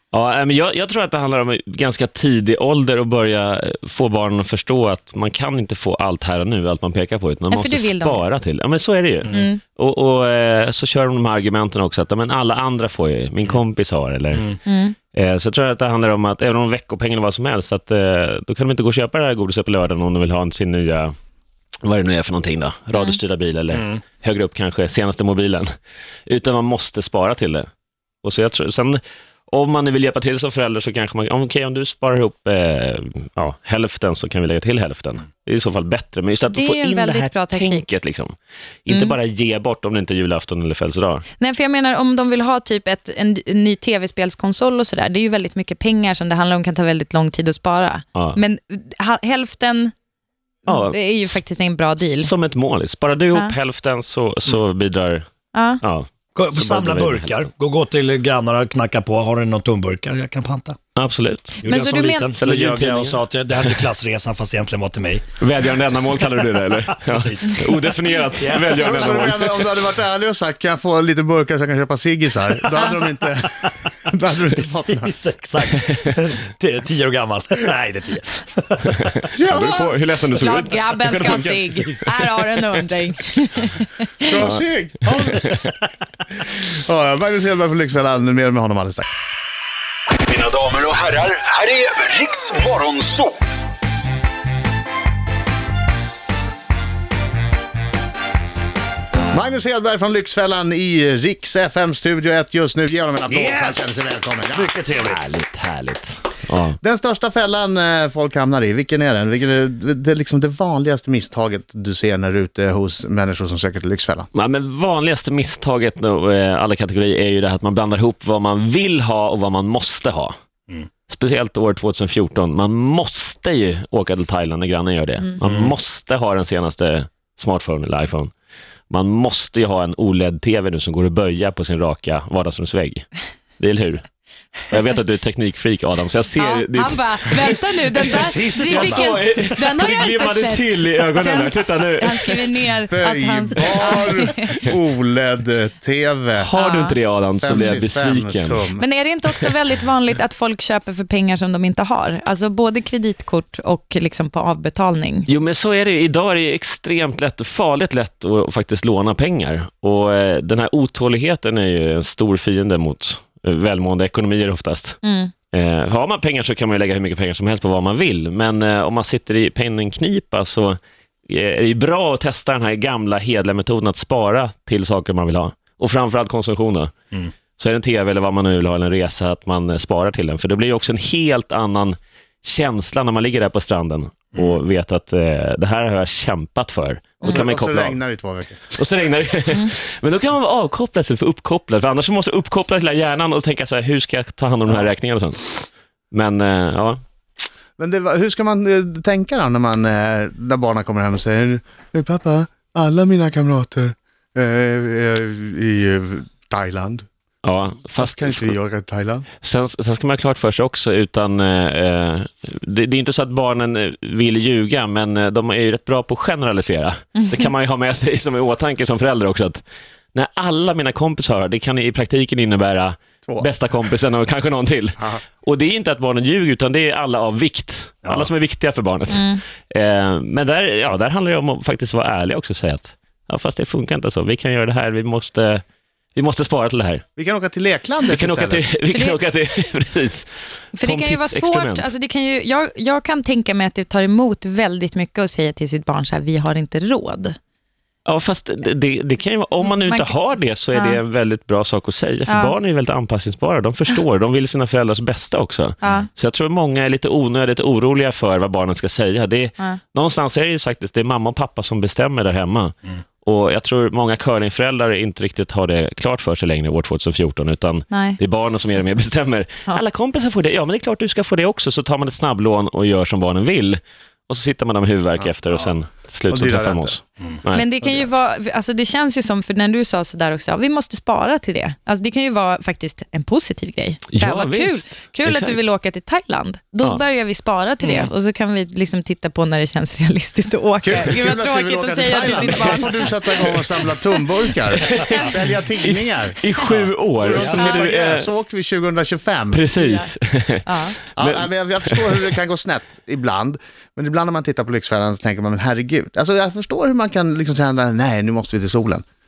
Ja, äh, men jag, jag tror att det handlar om ganska tidig ålder att börja eh, få barnen att förstå att man kan inte få allt här och nu, allt man pekar på, utan man Ja, måste vill de spara till. Ja, men så är det ju. Och, och eh, så kör de de här argumenten också, att men alla andra får ju, min kompis har, eller... Eh, Så jag tror att det handlar om att, även om veckopeng eller vad som helst, att, eh, då kan de inte gå och köpa det här godiset på lördagen om de vill ha sin nya, vad det nu är för någonting då, radiostyrda bil eller högre upp kanske, senaste mobilen. Utan man måste spara till det. Och så jag tror, sen, om man nu vill hjälpa till som förälder så kanske man, okej om du sparar ihop eh, ja, hälften så kan vi lägga till hälften. Det är i så fall bättre, men just att Det är få in det här bra tänket liksom. Inte bara ge bort om det inte är julafton eller födelsedag. Nej, för jag menar om de vill ha typ ett, en, en ny tv-spelskonsol och sådär, det är ju väldigt mycket pengar som det handlar om, kan ta väldigt lång tid att spara. Ja. Men ha, hälften Ja. är ju faktiskt en bra deal. Som ett mål. Sparar du ihop hälften så, så bidrar, Ja. ja, Gå- Samla burkar. Gå, gå till grannar och knacka på. Har du några tomburkar jag kan panta? Absolut. Men jag så som du men- liten. Då ljög jag och sa att det här är klassresan fast egentligen var till mig. Välgörande ändamål kallar du det eller? Ja. Precis. Odefinierat välgörande Så, så du ändamål. menar, om du hade varit ärlig och sagt, kan jag få lite burkar så jag kan köpa ciggisar? Då hade de inte, då hade du inte. Precis, exakt. T- Tio år gammal. Nej, det är tio. Det beror på hur ledsen du såg ut. grabben ska ha cigg. Här har du en hundring. Bra cigg! Ja. Ja, Magnus Hedberg från Lyxfällan, mer med honom alldeles strax. Mina damer och herrar, här är Riks Morgonzoo! Magnus Hedberg från Lyxfällan i Riks FM-studio 1 just nu. Ge honom en applåd så han Yes! känner sig välkommen. Ja. Mycket trevligt. Härligt, härligt. Ja. Den största fällan eh, folk hamnar i, vilken är den? Vilken är det, det, är liksom det vanligaste misstaget du ser när du är ute hos människor som söker till Lyxfällan? Ja, men vanligaste misstaget eh, alla kategorier är ju det här att man blandar ihop vad man vill ha och vad man måste ha. Speciellt år 2014. Man måste ju åka till Thailand när grannen gör det. Man måste ha den senaste smartphone eller iPhone. Man måste ju ha en OLED-TV nu som går att böja på sin raka vardagsrumsvägg. Det är hur? Jag vet att du är teknikfreak Adam, så jag ser Ja, ditt... han bara, vänta nu, den där, vilken, den har jag inte sett. till i ögonen Den- där. Titta nu. Han skriver ner att han... Böjbar OLED-TV. Har du inte det Adam så blir jag 55 besviken. tum. Men är det inte också väldigt vanligt att folk köper för pengar som de inte har? Alltså både kreditkort och liksom på avbetalning. Jo, men så är det. Idag är det extremt lätt farligt lätt att faktiskt låna pengar. Och eh, den här otåligheten är ju en stor fiende mot välmående ekonomier oftast. Eh, har man pengar så kan man lägga hur mycket pengar som helst på vad man vill, men eh, om man sitter i penningknipa så eh, är det bra att testa den här gamla hedliga metoden att spara till saker man vill ha. Och framförallt konsumtion då. Så är det en tv eller vad man nu vill ha, eller en resa, att man sparar till den. För det blir också en helt annan känsla när man ligger där på stranden och vet att eh, det här har jag kämpat för. Då kan man Och så koppla regnar det i två veckor. Och så regnar det. Men då kan man vara avkopplad sig för uppkopplad, för annars så måste man uppkoppla hela hjärnan och tänka så här, hur ska jag ta hand om de här räkningarna sen? Men eh, ja, Men det, hur ska man eh, tänka då när, man, eh, när barnen kommer hem och säger "Eh, Pappa, alla mina kamrater eh, i Thailand. Ja fast Kan inte vi åka till Thailand? sen, sen ska man ha klart för sig också, utan eh, eh, det, det är inte så att barnen eh, vill ljuga, men eh, de är ju rätt bra på att generalisera. Det kan man ju ha med sig som i åtanke som förälder också, att när alla mina kompisar det kan i praktiken innebära Två. bästa kompisen och kanske någon till. Och det är inte att barnen ljuger, utan det är alla av vikt. Alla som är viktiga för barnet. Eh, men där, ja, där handlar det om att faktiskt vara ärlig också och säga att ja, fast det funkar inte så. Vi kan göra det här, vi måste, vi måste spara till det här. Vi kan åka till leklandet Vi kan åka istället. till, vi För kan det- åka till precis. För det kan ju vara svårt, alltså det kan ju, jag, jag kan tänka mig att det tar emot väldigt mycket att säga till sitt barn så här, vi har inte råd. Ja, fast det, det, det kan ju om man nu Man inte kan- har det så är Ja. det en väldigt bra sak att säga. För Ja. barn är ju väldigt anpassningsbara. De förstår, de vill sina föräldrars bästa också. Ja. Så jag tror många är lite onödigt oroliga för vad barnen ska säga. Det är, Ja. Någonstans är det ju faktiskt det är mamma och pappa som bestämmer där hemma. Mm. Och Jag tror många curlingföräldrar inte riktigt har det klart för sig längre år 2014, utan Nej. det är barnen som mer och mer bestämmer. Ja. Alla kompisar får det, ja men det är klart du ska få det också. Så tar man ett snabblån och gör som barnen vill. och så sitter man där med huvudvärk efter och sen till slut Och så träffar de oss. Nej. Men det kan ju vara, alltså det känns ju som, för när du sa sådär också, vi måste spara till det. Alltså det kan ju vara faktiskt en positiv grej. Så här, Ja, vad visst. kul, kul att Exakt. du vill åka till Thailand. Då Ja. börjar vi spara till det och så kan vi liksom titta på när det känns realistiskt att åka. Kul, Gud kul vad att du vill tråkigt åka att till säga till Thailand. sitt Då får du sätta igång och samla tumburkar, sälja tidningar. I sju år. Så Ja, det, eh, så åker vi 2025. precis. Ja. Ja, men jag, jag förstår hur det kan gå snett ibland, men ibland när man tittar på Lyxfällan så tänker man, men herregud. Alltså jag förstår hur man kan liksom säga, nej nu måste vi till solen.